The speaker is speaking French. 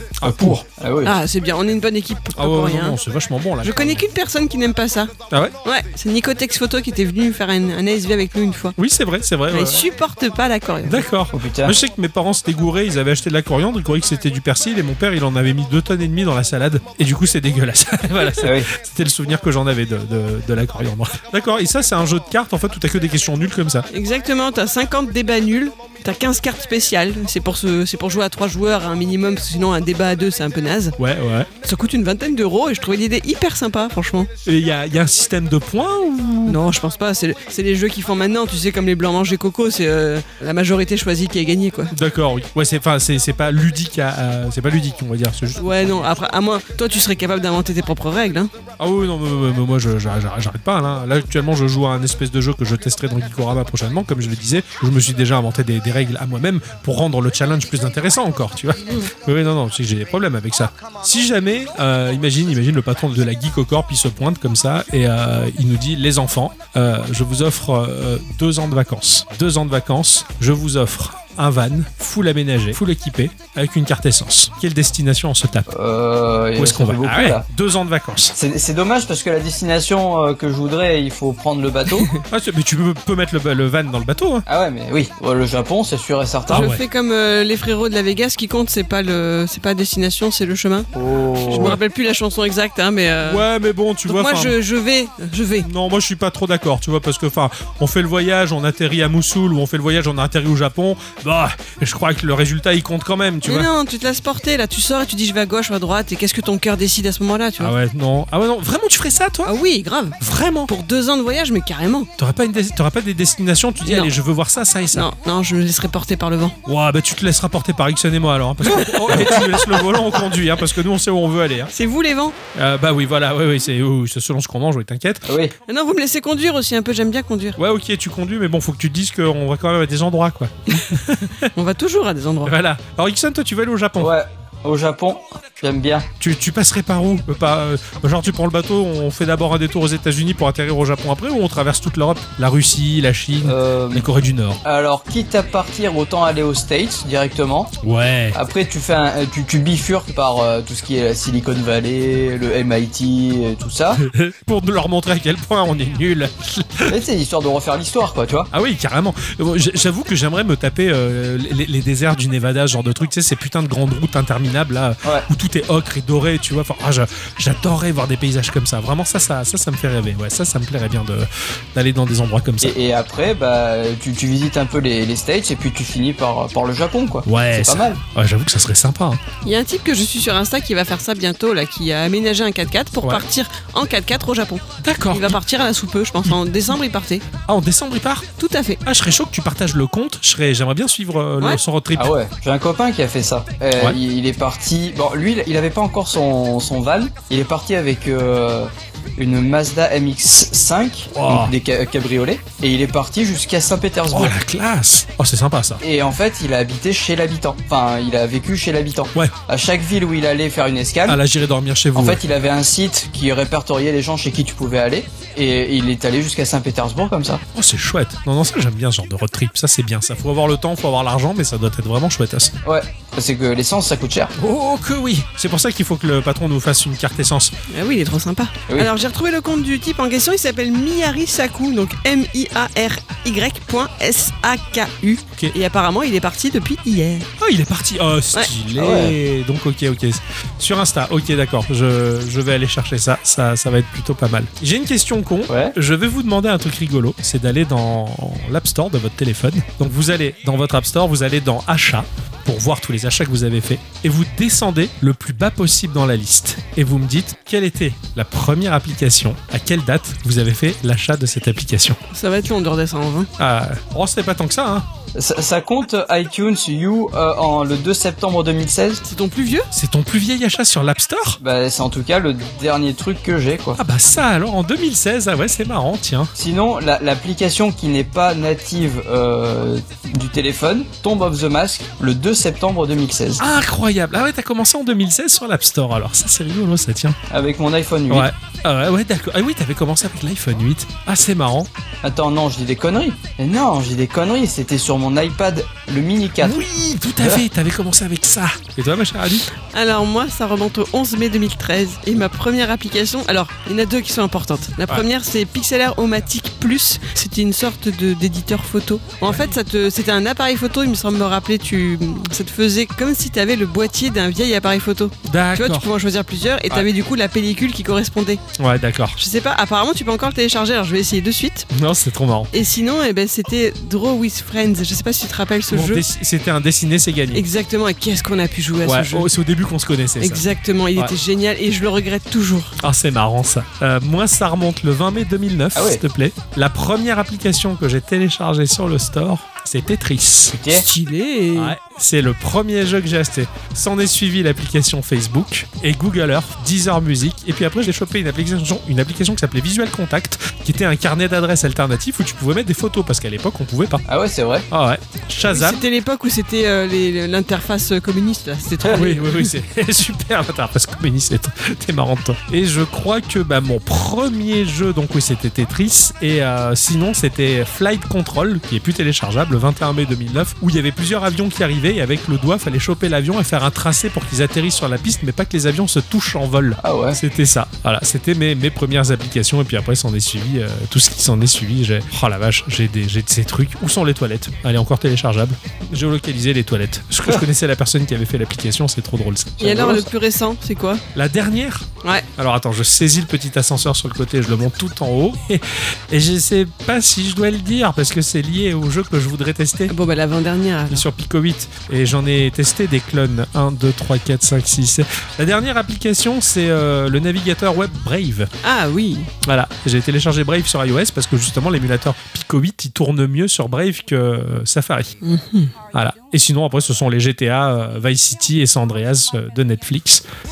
Ah, pour. Ah oui. Ah, c'est bien, on est une bonne équipe pour Ah ouais, pour ouais, rien. non, non, c'est vachement bon là. je connais qu'une personne qui n'aime pas ça. Ah ouais Ouais, c'est Nicotex Photo qui était venu faire un, un ASV avec nous une fois. Oui, c'est vrai, c'est vrai. Elle ouais. supporte pas la coriandre. D'accord. Oh putain. Moi, je sais que mes parents s'étaient gourés, ils avaient acheté de la coriandre, ils croyaient que c'était du persil, et mon père, il en avait mis deux tonnes et demie dans la salade. Et du coup, c'est dégueulasse. voilà, c'est- Ah oui. c'était le souvenir que j'en avais de, de, de la coriandre. D'accord, et ça, c'est un jeu de cartes, en fait, où t'as que des questions nulles comme ça. Exactement, t'as 50 débats nuls, t'as 15 cartes spéciales. C'est pour, ce, c'est pour jouer à 3 joueurs un minimum, parce que sinon un débat à 2 c'est un peu naze. Ouais, ouais. Ça coûte une vingtaine d'euros et je trouvais l'idée hyper sympa, franchement. Et il y a, il y a un système de points ou. Non, je pense pas, c'est, le- c'est les jeux qu'ils font maintenant, tu sais, comme les blancs mangés coco, c'est euh, la majorité choisie qui a gagné quoi. D'accord, oui. Ouais, c'est, enfin, c'est, c'est pas ludique, à, à- c'est pas ludique, on va dire. C'est juste... Ouais, non, après, à moins, toi tu serais capable d'inventer tes propres règles, hein. Ah oui, non, mais, mais- mais moi, je, je- j'arrête j'arrête pas. hein. Là. là, actuellement, je joue à un espèce de jeu que je testerai dans Geekorama prochainement, comme je le disais. où Je me suis déjà inventé des, des règles à moi-même pour rendre le challenge plus intéressant encore, tu vois. Oui, oui, non, non, c'est que j'ai des problèmes avec ça. Si jamais, euh, imagine, imagine le patron de la Geekocorp, il se pointe comme ça et euh, il nous dit les enfants, euh, je vous offre euh, deux ans de vacances. Deux ans de vacances, je vous offre un van, full aménagé, full équipé, avec une carte essence. Quelle destination on se tape Euh, Où est-ce ça qu'on fait va beaucoup, Ah ouais, là. Deux ans de vacances. C'est c'est dommage parce que la destination euh, que je voudrais, il faut prendre le bateau. Ah, tu- mais tu peux, peux mettre le, le van dans le bateau. hein. ah ouais, mais oui, ouais, le Japon, c'est sûr et certain. Ah je ouais. fais comme euh, les frérots de la Vegas, ce qui compte, c'est pas le, c'est pas la destination, c'est le chemin. Je me rappelle plus la chanson exacte, hein, mais. euh, Ouais, mais bon, tu donc vois. moi, enfin, je, je vais, je vais. Non, moi je suis pas trop d'accord, tu vois, parce que enfin, on fait le voyage, on atterrit à Mossoul ou on fait le voyage, on atterrit au Japon. Bah, je crois que le résultat il compte quand même, tu mais vois. non, tu te laisses porter, là, tu sors et tu dis je vais à gauche ou à droite, et qu'est-ce que ton cœur décide à ce moment-là, tu vois Ah ouais, non. Ah ouais, non, vraiment tu ferais ça, toi Ah oui, grave. Vraiment Pour deux ans de voyage, mais carrément. T'aurais pas, une des... t'aurais pas des destinations, tu dis, Non. allez, je veux voir ça, ça et ça. Non, non, je me laisserai porter par le vent. Ouah, bah tu te laisses rapporter par Ixon et moi alors. hein, parce que... Oh, et tu laisses le volant, on conduit, hein, parce que nous on sait où on veut aller. hein. C'est vous les vents Euh, bah oui, voilà, oui, oui, c'est oui, c'est selon ce qu'on mange, oui, t'inquiète. Oui, Ah Non, vous me laissez conduire aussi un peu, j'aime bien conduire. Ouais, ok, tu conduis, mais bon, faut que tu te dises qu'on va quand même à des endroits, quoi. On va toujours à des endroits. Voilà. Alors, Ixon, toi, tu vas aller au Japon. ouais. Au Japon, j'aime bien. Tu, tu passerais par où Euh, pas, euh, Genre tu prends le bateau, on fait d'abord un détour aux États-Unis pour atterrir au Japon après, ou on traverse toute l'Europe La Russie, la Chine, Euh, la Corée du Nord. alors, quitte à partir, autant aller aux States directement. Ouais. Après, tu fais un, euh, tu, tu bifurques par euh, tout ce qui est la Silicon Valley, le MIT, et tout ça. pour nous leur montrer à quel point on est nul. Mais c'est histoire de refaire l'histoire, quoi, tu vois. Ah oui, carrément. Bon, j- J'avoue que j'aimerais me taper euh, les, les déserts du Nevada, ce genre de truc, tu sais, ces putains de grandes routes interminables là, Ouais. où tout est ocre et doré, tu vois. Enfin, ah, j'a- j'adorerais voir des paysages comme ça. Vraiment, ça, ça, ça, ça me fait rêver. Ouais, ça, ça me plairait bien de d'aller dans des endroits comme ça. Et, et après, bah, tu, tu visites un peu les, les States et puis tu finis par, par le Japon, quoi. Ouais, c'est ça- pas mal. ouais, j'avoue que ça serait sympa. hein. Il y a un type que je suis sur Insta qui va faire ça bientôt, là, qui a aménagé un 4x4 pour Ouais. partir en 4x4 au Japon. D'accord. Il va partir à la soupe, je pense. En décembre, il partait. Ah, en décembre, il part Tout à fait. Ah, je serais chaud que tu partages le compte. Je serais, j'aimerais bien suivre euh, le- Ouais. son road trip. Ah ouais, j'ai un copain qui a fait ça. Euh, Ouais. il, il est parti. Bon, lui, il- il avait pas encore son, son van. Il est parti avec euh, une Mazda MX5, Wow. donc des ca- cabriolets, et il est parti jusqu'à Oh Saint-Pétersbourg. la classe Oh, c'est sympa ça. Et en fait, il a habité chez l'habitant. Enfin, il a vécu chez l'habitant. Ouais. À chaque ville où il allait faire une escale, Ah là, j'irai dormir chez vous. en ouais. fait, il avait un site qui répertoriait les gens chez qui tu pouvais aller. Et il est allé jusqu'à Saint-Pétersbourg comme ça. Oh, c'est chouette. Non, non, ça j'aime bien ce genre de road trip. Ça, c'est bien. Ça, faut avoir le temps, faut avoir l'argent, mais ça doit être vraiment chouette. ça. Ouais, c'est que l'essence, ça coûte cher. Oh que oui. C'est pour ça qu'il faut que le patron nous fasse une carte essence. Ah oui, il est trop sympa. Oui. Alors, j'ai retrouvé le compte du type en question. Il s'appelle Miyari Saku, donc M-I-A-R-Y point S-A-K-U. Ok. Et apparemment, il est parti depuis hier. Ah, il est parti. Oh, stylé. Ah ouais. Donc, ok, ok. Sur Insta, ok, d'accord. Je, je vais aller chercher ça. ça. Ça va être plutôt pas mal. J'ai une question con. Ouais. Je vais vous demander un truc rigolo. C'est d'aller dans l'App Store de votre téléphone. Donc, vous allez dans votre App Store, vous allez dans Achats pour voir tous les achats que vous avez faits. Et vous descendez le plus bas possible dans la liste. Et vous me dites quelle était la première application, à quelle date vous avez fait l'achat de cette application. Ça va être long de redescendre. hein. Ah, oh, c'est pas tant que ça, hein. Ça, ça compte euh, iTunes You euh, en le 2 septembre 2016 C'est ton plus vieux C'est ton plus vieil achat sur l'App Store Bah, c'est en tout cas le dernier truc que j'ai, quoi. Ah bah ça alors en 2016, ah ouais c'est marrant tiens. Sinon, la- l'application qui n'est pas native euh, du téléphone, Tomb of the Mask, le 2 septembre 2016, Incroyable. Ah ouais t'as commencé en 2016 sur l'App Store alors ça c'est rigolo ça tiens. avec mon iPhone 8. Ouais. Ah ouais, ouais d'accord. Ah oui t'avais commencé avec l'iPhone 8. Ah c'est marrant. Attends, non, je dis des conneries. Mais non, je dis des conneries, c'était sur mon iPad, le mini 4. Oui tout à fait, t'avais commencé avec ça. Et toi ma chère Ali Alors moi, ça remonte au 11 mai 2013 et ma première application. Alors, il y en a deux qui sont importantes. La première, c'est Pixelar Omatic Plus. C'était une sorte de d'éditeur photo. En fait, ça te, c'était un appareil photo. Il me semble me rappeler, tu, ça te faisait comme si tu avais le boîtier d'un vieil appareil photo. Tu vois, tu D'accord. pouvais en choisir plusieurs et tu avais du coup la pellicule qui correspondait. Ouais d'accord. Je sais pas. Apparemment, tu peux encore le télécharger. Alors, je vais essayer de suite. Non c'est trop marrant. Et sinon, eh ben, c'était Draw with Friends. Je sais pas si tu te rappelles ce Bon, jeu. dess- C'était un dessiné c'est gagné. Exactement. Et qu'est-ce qu'on a pu jouer à Ouais, ce jeu oh, c'est au début qu'on se connaissait ça. Exactement, il Ouais. était génial et je le regrette toujours. Ah, c'est marrant ça. Euh, moi, ça remonte le 20 mai 2009, Ah ouais. s'il te plaît. La première application que j'ai téléchargée sur le store, c'est Tetris. Ok. Stylé. Ouais, C'est le premier jeu que j'ai acheté. S'en est suivi l'application Facebook et Google Earth, Deezer Music. Et puis après, j'ai chopé une application, une application qui s'appelait Visual Contact, qui était un carnet d'adresses alternatif où tu pouvais mettre des photos parce qu'à l'époque, on pouvait pas. Ah ouais, c'est vrai. Ah ouais. Shazam. C'était l'époque où c'était euh, les- l'interface communiste, là. C'était trop. Oui, oui, oui, c'est super l'interface communiste. t'es- T'es marrant, toi. Et je crois que bah, mon premier jeu, donc oui, c'était Tetris. Et euh, sinon, c'était Flight Control, qui est plus téléchargeable, le 21 mai 2009, où il y avait plusieurs avions qui arrivaient. Et avec le doigt, fallait choper l'avion et faire un tracé pour qu'ils atterrissent sur la piste, mais pas que les avions se touchent en vol. Ah ouais. C'était ça. Voilà, c'était mes, mes premières applications. Et puis après, s'en est suivi euh, tout ce qui s'en est suivi. J'ai... Oh la vache, j'ai, des, j'ai de ces trucs. Où sont les toilettes Elle est encore téléchargeable. Géolocaliser les toilettes. Je, je connaissais la personne qui avait fait l'application, c'est trop drôle ça. Et alors, le plus récent, c'est quoi La dernière Ouais. Alors attends, je saisis le petit ascenseur sur le côté, je le monte tout en haut. Et, et je sais pas si je dois le dire parce que c'est lié au jeu que je voudrais tester. Bon, bah, l'avant-dernière. Sur Pico 8 et j'en ai testé des clones 1, 2, 3, 4, 5, 6. La dernière application c'est euh, le navigateur web Brave. Ah oui. Voilà, j'ai téléchargé Brave sur iOS parce que justement l'émulateur Pico 8 il tourne mieux sur Brave que euh, Safari. Voilà. Et sinon après ce sont les GTA, euh, Vice City et San Andreas euh, de Netflix.